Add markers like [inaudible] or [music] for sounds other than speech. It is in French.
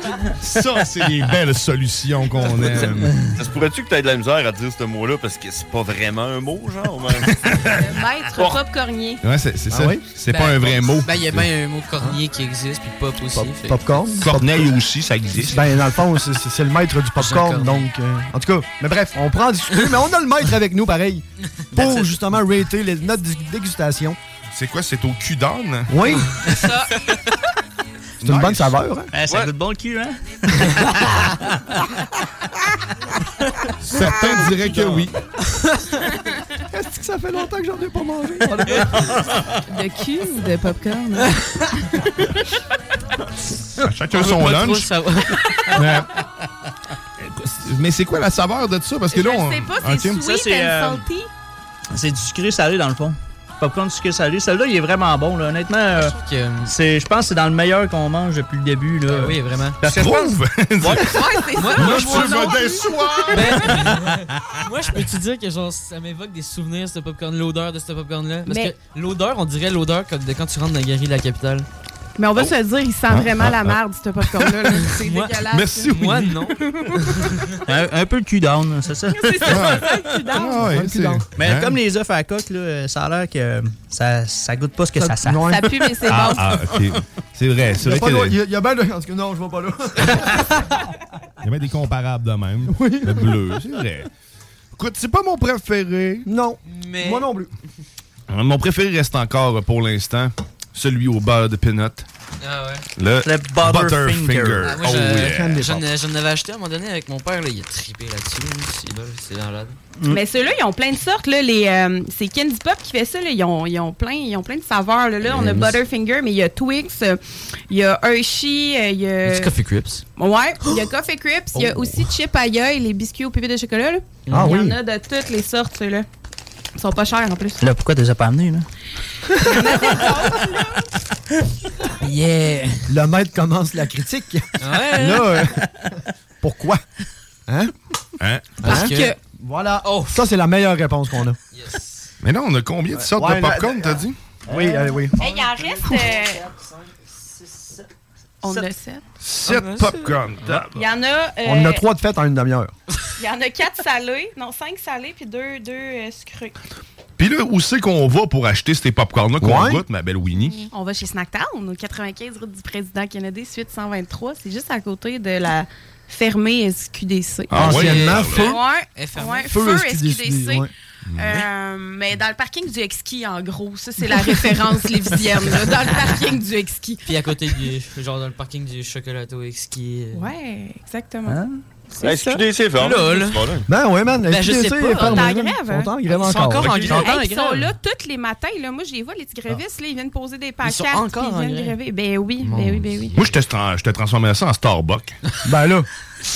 Ça, c'est [laughs] des belles solutions qu'on aime. Ça se pourrait-tu que tu aies de la misère à dire ce mot-là parce que c'est pas vraiment un mot, genre? [laughs] Maître Pop Cornier. Ouais, c'est c'est Ah ça. oui? C'est Ben, pas un vrai mot. Ben, il y a bien un mot de cornier qui existe, puis Hein? pop aussi. fait que- [laughs] Popcorn. Corneille aussi, ça existe. Ben, dans le fond, c'est- c'est c'est le maître du popcorn, donc. euh, en tout cas, mais bref, on prend du sucre, mais on a le maître avec nous, pareil, pour justement rater les- notre dé- dégustation. C'est quoi, c'est au cul d'âne? Oui, Ça. [laughs] c'est une bonne saveur. hein. [laughs] Eh, ça goûte bon le cul, hein? Certains diraient Ah, que oui. [laughs] Est-ce que ça fait longtemps que j'en ai pas mangé? De cul ou de popcorn? hein? Chacun On veut son pas trop lunch. savoir. [laughs] Mais, mais c'est quoi la saveur de ça? Parce que là, on. ok. Ça, c'est, euh, C'est du sucré salé, dans le fond. Popcorn sucré salé. Celui-là, il est vraiment bon, là. Honnêtement, euh, Ben c'est- je pense que c'est dans le meilleur qu'on mange depuis le début, là. oui, vraiment. Parce que Tu je pense- trouves? Ouais. Moi, Moi, je Ben, peux non me plus. déçois. [laughs] Moi, je peux te dire que genre, ça m'évoque des souvenirs, ce popcorn, l'odeur de ce popcorn-là. Parce Mais- que l'odeur, on dirait l'odeur comme de quand tu rentres dans la guérille de la capitale. Mais on va se le dire, il sent Ah, vraiment ah, la ah. merde, ce popcorn-là. là. [laughs] C'est dégueulasse. là. Moi, non. un, un peu de cul down, c'est ça? C'est ça, c'est ça, le cul d'âne. Un Le cul cul d'âne. down. Mais Hein? comme les œufs à la coque, là, euh, ça a l'air que ça, ça goûte pas ce que ça, Ça- sent. non. Ça pue, mais c'est Ah, bon. ah, [laughs] ok. C'est vrai. Il Eh, C'est y a vrai pas qu'il y a- loin- il y a- il y a bien de. En tout cas, non, je vois pas là. Il y avait des comparables [laughs] de même. Le bleu, c'est vrai. [laughs] Écoute, c'est pas mon préféré. Non. Moi non plus. Euh, Mon préféré reste encore euh, pour l'instant celui au beurre de peanut. Ah ouais. Le, Butterfinger. Ah, moi, oh, je- yeah. j'en, ai- j'en avais acheté à un moment donné avec mon père, là, il a trippé là-dessus. là, C'est là, c'est malade. Mais ceux-là, ils ont plein de sortes. Là, les, euh, c'est Candy Pop qui fait ça. Là. Ils, ont, ils ont plein, ils ont plein de saveurs. Là, Là, on a Mm. Butterfinger, mais il y a Twix, euh, il y a Hershey, euh, il y a... Du Coffee Crips. Ouais, il y a Coffee Crips, il y a Oh. aussi Chip Aya et les biscuits au pépé de chocolat. là. Ah il y oui. en a de toutes les sortes, ceux-là. Ils sont pas chers, en plus. Là, pourquoi tu les as pas amenés, là? Yeah! Le maître commence la critique. Ouais. Là, euh, pourquoi? Hein? Hein? Parce Hein? que- Voilà. Ça, c'est la meilleure réponse qu'on a. Mais là, on a combien de sortes Ouais, de là, popcorn, là, t'as dit? Oui, euh, oui. Hey, il en reste... euh, on en a sept. Ah, Sept ben, popcorn. Il y en a... euh, On en a trois de fête en une demi-heure. Il y en a quatre salés. Non, cinq salés, puis deux, deux euh, sucrés. Puis là, où c'est qu'on va pour acheter ces popcorn-là qu'on Ouais. goûte, ma belle Winnie? On va chez Snacktown, au 95 route du président Kennedy, suite 123. C'est juste à côté de la fermée SQDC. Ah ouais, Anciennement, là. feu. Ouais, Fermée. ouais, Feu feu SQDC, SQDC. ouais. Euh, mais dans le parking du Exki, en gros, ça c'est la référence lévisienne, là, dans le parking du Exki. [laughs] Puis à côté du. Genre dans le parking du chocolato exquis. Ouais, exactement. Hein? Ouais, ça. SQDC ferme. Lol. C'est pas là. Ben ouais, man. Ben, je sais pas. Ils sont Ils sont en en grève. grève, Ils sont en hein? grève Ils sont encore. encore en Ok. grève. Hey, ils sont grève. là tous les matins. Là. Moi, je les vois, les petits grévistes. Là, ils viennent poser des Ah. Ils paquettes. sont puis encore ils en viennent grève. gréver. Ben oui, ben oui, ben oui. Moi, je te, tra- je te transformerais ça en Starbucks. [laughs] Ben là.